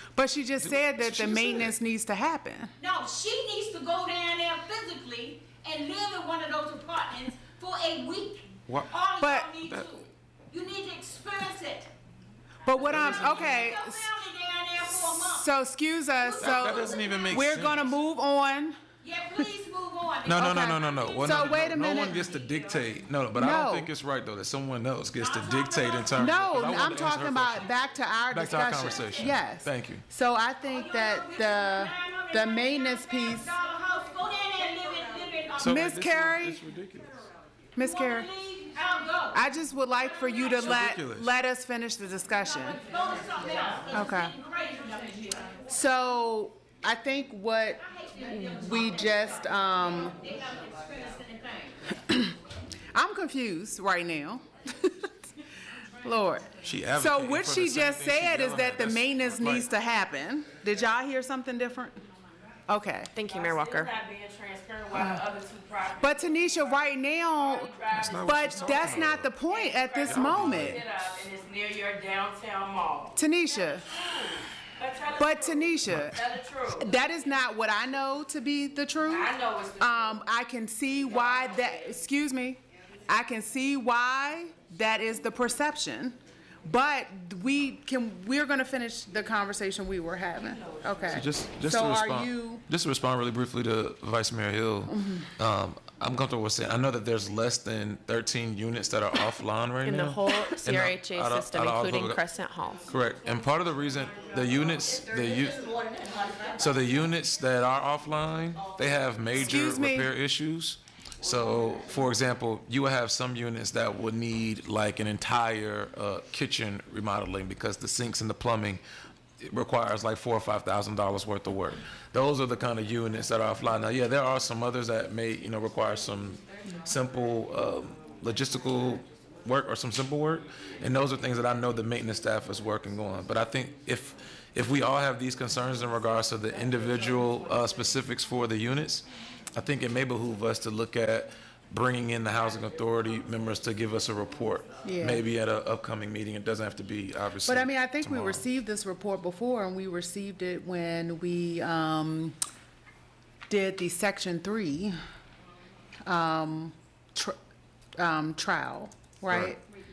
but she just said that She the just said maintenance needs to happen. No, she needs to go down there physically and live in one of those apartments for a week. What- All But- y'all need to. You need to experience it. But what I'm, okay, Your family down there for a month. so excuse us, That, that so doesn't even make sense. we're gonna move on. Yeah, please move on. No, no, no, Okay. no, no, no. Well, So no, wait no, a No minute. one gets to dictate. No, no, but I No. don't think it's right though that someone else gets to dictate in No, terms. of, 'cause I wanna I'm answer her talking question. about back to our Back to our discussion. conversation. Yes. Thank you. So I think that the, the maintenance piece, um, So- Miss This is- Carey? this is ridiculous. Ms. Carey, I'll go. I just would like for you to let, ridiculous. let us finish the discussion. Go to something else. Okay. Crazy. So I think what we just, um, They haven't experienced anything. I'm confused right now. Lord. She So advocating what for she the same just thing she said is yelling that at. the That's- maintenance like- needs to happen. Did y'all hear something different? Okay. Thank you, Mayor Walker. Still not being transparent while the other two properties. But Tanisha, right now, That's not what but she's talking that's not the point at this moment. Sit up and it's near your downtown mall. Tanisha, But tell the but truth. Tanisha, Tell the truth. that is not what I know to be the truth. I know it's the Um, I can see why that, excuse me, I can see why that is the perception. But we can, we're gonna finish the conversation we were having. Okay. Just, just So to are respond, you, Mm-hmm. just to respond really briefly to Vice Mayor Hill, um, I'm comfortable with saying I know that there's less than 13 units that are offline right In now the whole In the- CRHA out of- system, uh, out of all the- including Crescent Halls. Correct, and part of the reason the units the u- so the units that are offline they have major Excuse me. repair issues. So, for example, you will have some units that would need like an entire uh, kitchen remodeling because the sinks and the plumbing it requires like four or five thousand dollars worth of work. Those are the kind of units that are offline. Now, yeah, there are some others that may you know require some simple um, logistical work or some simple work, and those are things that I know the maintenance staff is working on. But I think if if we all have these concerns in regards to the individual uh, specifics for the units, I think it may behoove us to look at bringing in the housing authority members to give us a report, Yeah. maybe at an upcoming meeting. It doesn't have to be obviously. but I mean, I think we tomorrow. received this report before and we received it when we, um, did the section three, um, tr- um, trial, right? Right.